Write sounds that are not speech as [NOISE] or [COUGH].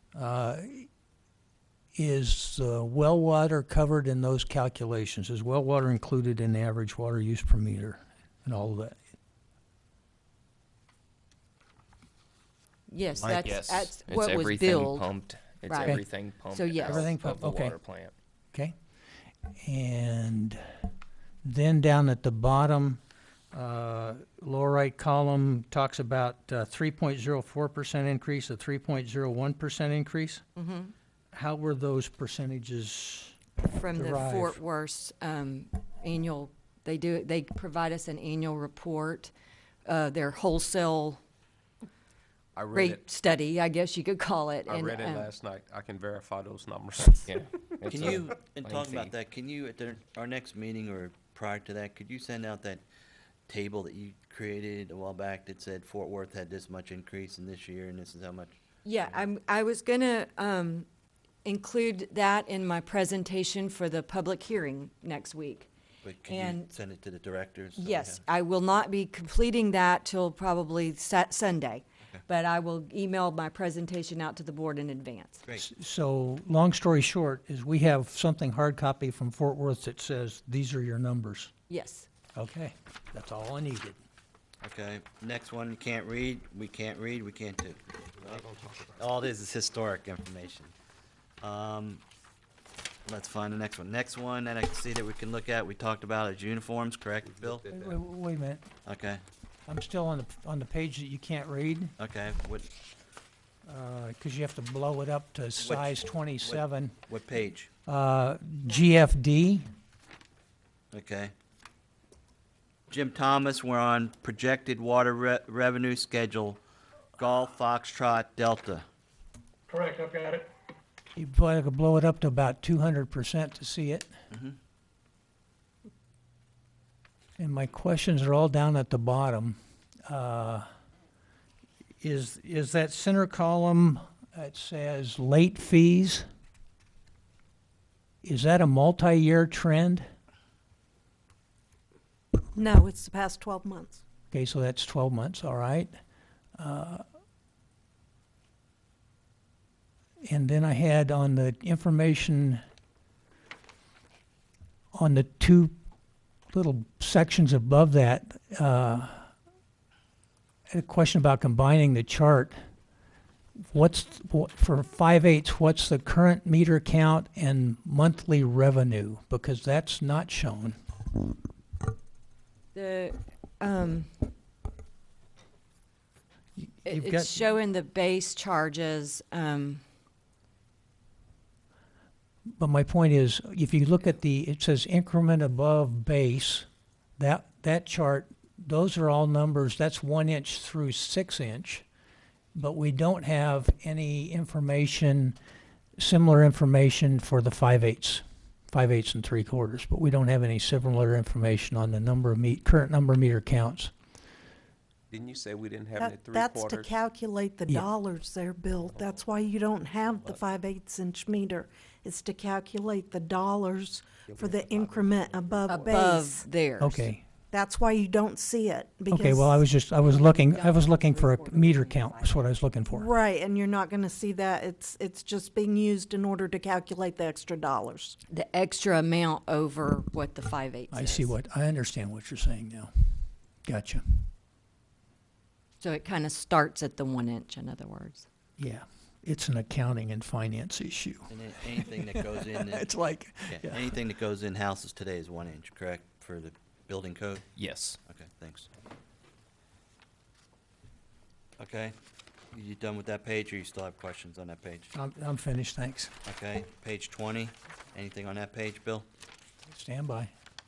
uh, is, uh, well water covered in those calculations? Is well water included in the average water use per meter and all of that? Yes, My that's, guess, that's it's what was everything billed. Oh, pumped. It's Right. Okay. everything pumped. So, yes. out Everything of pumped, the okay. Water plant. Okay? And then down at the bottom, uh, lower right column talks about uh, three point zero four percent increase, a three point zero one percent increase. How were those percentages? From the Derived. Fort Worth um, annual, they do, they provide us an annual report, uh, their wholesale I read rate it, study, I guess you could call it. I and, read it um, last night. I can verify those numbers. Yeah. It's Can a [LAUGHS] you, in talking lengthy- about that, can you, at their- our next meeting or prior to that, could you send out that table that you created a while back that said Fort Worth had this much increase in this year and this is how much? Yeah, I'm, I was gonna, um, include that in my presentation for the public hearing next week. But can you And- send it to the directors? so we Yes, have- I will not be completing that till probably Sat- Sunday, but I will email my presentation out to the board in advance. Great, So, long story short, is we have something hard copy from Fort Worth that says, these are your numbers. Yes. Okay, that's all I needed. okay. Next one, you can't read, we can't read, we can't do. All this is historic information. Um, let's find the next one. Next one that I can see that we can look at, we talked about is uniforms, correct, Bill? Wait, wait- wait a minute, Okay, I'm still on the, on the page that you can't read, okay, what, because uh, you have to blow it up to size twenty-seven. what page? Uh, GFD, Okay. Jim Thomas, we're on projected water re- revenue schedule, Golf Foxtrot Delta. Correct, I've got it. you blow, blow it up to about two hundred percent to see it. And my questions are all down at the bottom. Uh, Is, is that center column that says late fees? Is that a multi-year trend? No, it's the past 12 months. Okay, so that's twelve months, all right. Uh, And then I had on the information, on the two little sections above that, uh, I had a question about combining the chart. What's, what- for five eighths, what's the current meter count and monthly revenue? Because that's not shown. The, um, it- you've it's got- showing the base charges, um, But my point is, if you look at the, it says increment above base, that, that chart, those are all numbers, that's one inch through six inch. But we don't have any information, similar information for the five eighths, five eighths and three quarters. But we don't have any similar information on the number of meet, current number of meter counts. Didn't you say we didn't have it That- at three That's to quarters? calculate the Yeah. dollars they're billed. That's why you don't have the 5/8 inch meter. It's to calculate the dollars for the increment above base. above theirs. Okay, That's why you don't see it. okay, because- well, I was just, I was looking, I was looking for a meter count, was what I was looking for. Right, and you're not going to see that. It's, it's just being used in order to calculate the extra dollars. The extra amount over what the five eight. I see what, I understand what you're saying now. Gotcha. So it kind of starts at the one inch, in other words. Yeah, it's an accounting and finance issue. And then anything that goes in, It's like, yeah, [LAUGHS] yeah. anything that goes in houses today is one inch, correct, for the building code? Yes. Okay, thanks. Okay, you done with that page, or you still have questions on that page? I'm, I'm finished, thanks. Okay, page twenty, anything on that page, Bill? Stand by.